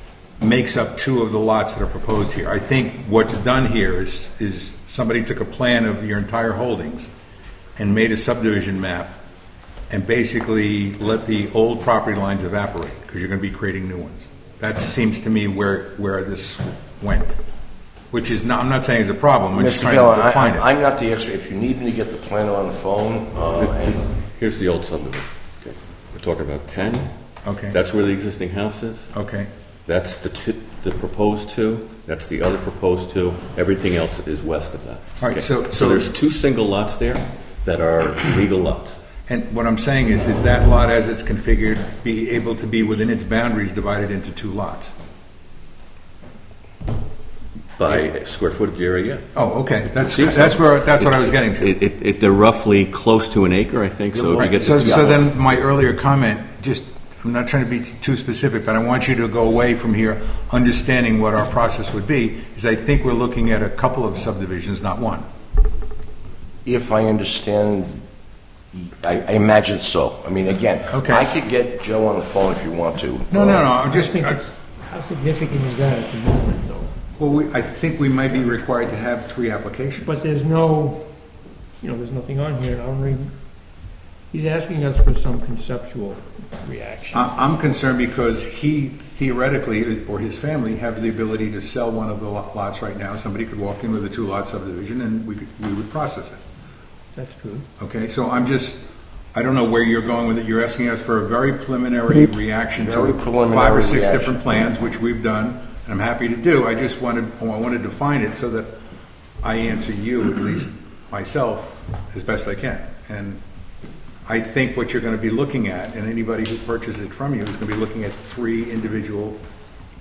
makes up two of the lots that are proposed here. I think what's done here is, is somebody took a plan of your entire holdings and made a subdivision map and basically let the old property lines evaporate, because you're going to be creating new ones. That seems to me where, where this went, which is not, I'm not saying it's a problem, I'm just Mr. trying Dillon, to I- define it. I- I'm not the expert, if you need me to get the planner on the phone, uh, and Here's the old subdivision. We're talking about 10. Okay. That's where the existing house is. Okay, That's the two, the proposed two. That's the other proposed two. Everything else is west of that. All right, Okay. so- so- So there's two single lots there that are legal lots. and what I'm saying is, is that lot as it's configured be able to be within its boundaries divided into two lots? By square footage area, yeah. Oh, okay, that's, Seems so. that's where, that's what I was getting to. It, it, it- they're roughly close to an acre, I think, so if you Right, get so, the so then my earlier comment, just, I'm not trying to be too specific, but I want you to go away from here understanding what our process would be, is I think we're looking at a couple of subdivisions, not one. if I understand, I I imagine so. I mean, again, Okay. I could get Joe on the phone if you want to. Uh, No, no, no, I'm just, I- How significant is that at the moment, though? well, we, I think we might be required to have three applications. But there's no, you know, there's nothing on here, and I don't really, he's asking us for some conceptual reaction. I- I'm concerned because he theoretically, or his family, have the ability to sell one of the lo- lots right now. Somebody could walk in with a two-lot subdivision and we could, we would process it. That's true. Okay, so I'm just, I don't know where you're going with it. You're asking us for a very preliminary reaction Very to five or preliminary six reaction. different plans, which we've done, and I'm happy to do. I just wanted, I wanted to find it so that I answer you, at least myself, as best I can. And I think what you're going to be looking at, and anybody who purchases it from you is going to be looking at three individual,